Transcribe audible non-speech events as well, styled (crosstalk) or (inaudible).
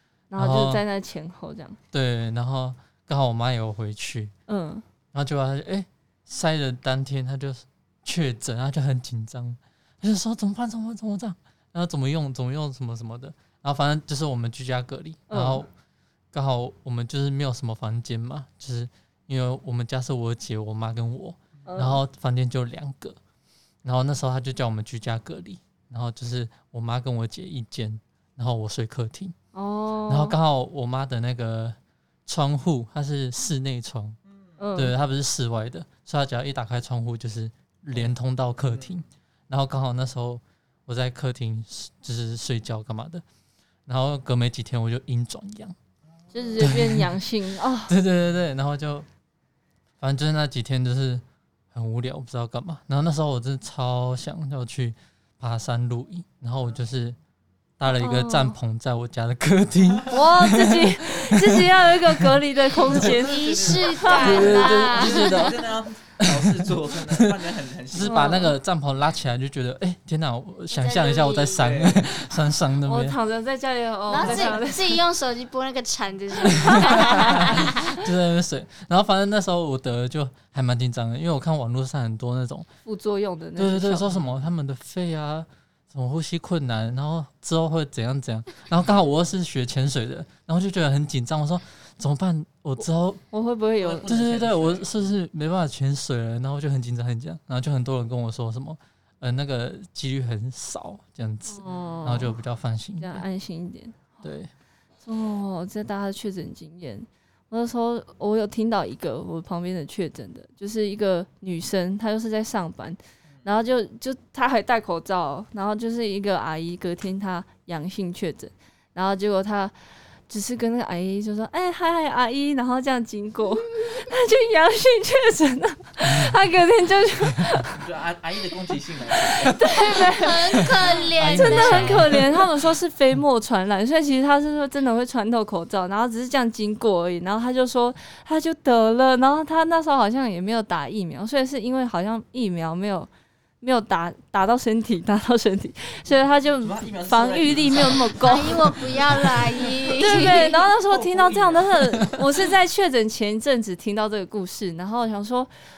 然后就是在那前后这样，对，然后刚好我妈也有回去，嗯，然后结果她就哎、塞的当天她就确诊，她就很紧张，她就说怎么办？怎么办怎么这样？然后怎么用？怎么用？什么什么的？然后反正就是我们居家隔离，嗯然后刚好我们就是没有什么房间嘛，就是因为我们家是我姐、我妈跟我，嗯然后房间就两个，然后那时候他就叫我们居家隔离，然后就是我妈跟我姐一间，然后我睡客厅，哦，然后刚好我妈的那个窗户它是室内窗，嗯对，它不是室外的，所以她只要一打开窗户就是连通到客厅，嗯然后刚好那时候我在客厅就是睡觉干嘛的，然后隔没几天我就阴转阳， (laughs) 就直接变阳性 (laughs) 哦，对对对对，然后就反正就是那几天就是很无聊，不知道干嘛。然后那时候我真的超想要去爬山露营，然后我就是搭了一个帐篷在我家的客厅，哇，自 (laughs) 己自己要有一个隔离的空间，仪式对感对啦对，就，觉得 (laughs) 真的要找事做，真的，不然很很就辛是苦。把那个帐篷拉起来，就觉得哎、天哪！我想象一下我在山对山上那欸我边，躺着在家里，哦， (laughs) 然后在家自里己自己用手机拨那个铲子， (laughs) (laughs) 就在那边睡。然后反正那时候我得了就还蛮紧张的，因为我看网络上很多那种副作用的那对对种对，说什么他们的肺啊，什么呼吸困难，然后之后会怎样怎样，然后刚好我又是学潜水的，然后就觉得很紧张，我说怎么办？我之后我会不会有我不对能对对潜对，水我是不是没办法潜水了？然后就很紧张很紧张，然后就很多人跟我说什么，呃，那个几率很少这样子，哦然后就比较放心一这样点。安心一点。对，哦，这大家的确诊经验。我那时候我有听到一个我旁边的确诊的，就是一个女生，她就是在上班，然后就就她还戴口罩，然后就是一个阿姨隔天她阳性确诊，然后结果她只是跟那个阿姨就说：“哎、嗨嗨，阿姨。”然后这样经过， (laughs) 她就阳性确诊了，她隔天就就阿阿姨的攻击性来很可怜，真真的很可怜。他们说是飞沫传染，所以其实他是说真的会穿透口罩，然后只是这样经过而已。然后他就说他就得了，然后他那时候好像也没有打疫苗，所以是因为好像疫苗没有没有打打到身体，打到身体，所以他就主要疫苗是防御力没有那么够阿。姨，我不要了，阿姨。 (laughs) 对 (laughs) 不对？然后那时候听到这样，但是我是在确诊前一阵子听到这个故事，然后我想说，